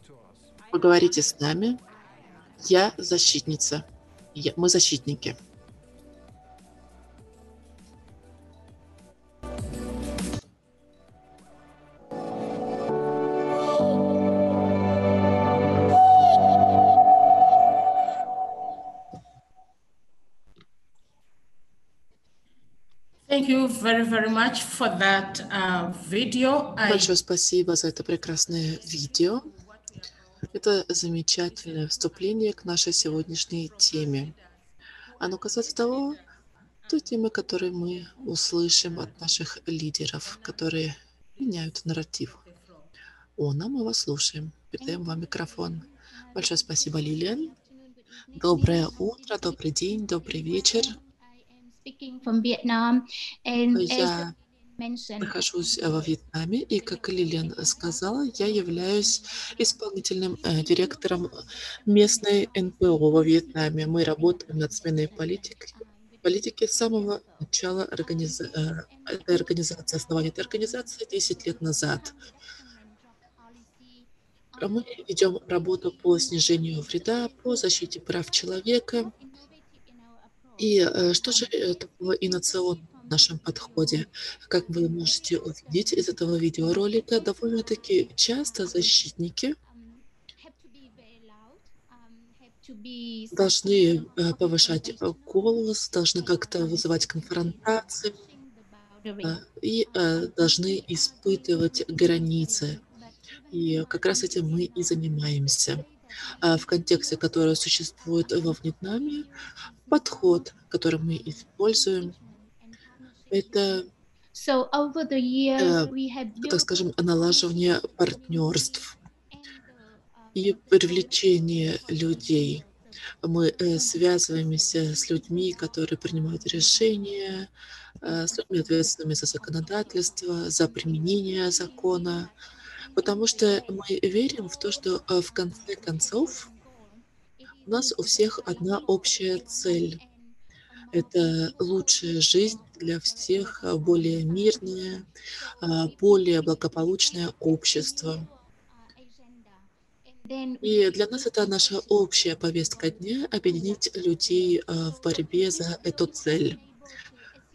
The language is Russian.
Поговорите с нами. Я защитница. Я, мы защитники. Very, very much for that uh, video. Большое спасибо за это прекрасное видео. Это замечательное вступление к нашей сегодняшней теме. Оно касается того, той темы, которую мы услышим от наших лидеров, которые меняют нарратив. Она, мы вас слушаем. Передаем вам микрофон. Большое спасибо, Лилиан. Доброе утро, добрый день, добрый вечер. Speaking from Vietnam. And as Я mentioned, нахожусь э, во Вьетнаме, и, как Лилиан сказала, я являюсь исполнительным э, директором местной НПО во Вьетнаме. Мы работаем над сменой политики, политики с самого начала организа- э, этой организации, основания этой организации 10 лет назад. А Мы ведем работу по снижению вреда, по защите прав человека. И э, что же такого инновационного в нашем подходе? Как вы можете увидеть из этого видеоролика, довольно-таки часто защитники должны э, повышать голос, должны как-то вызывать конфронтации э, и должны испытывать границы. И как раз этим мы и занимаемся. А в контексте, который существует во Вьетнаме, подход, который мы используем, это, so over the years, Э, we have так скажем, налаживание партнерств и привлечение людей. Мы э, связываемся с людьми, которые принимают решения, э, с людьми, ответственными за законодательство, за применение закона, потому что мы верим в то, что э, в конце концов у нас у всех одна общая цель. Это лучшая жизнь для всех, а, более мирное, а, более благополучное общество. И для нас это наша общая повестка дня — объединить людей в борьбе за эту цель.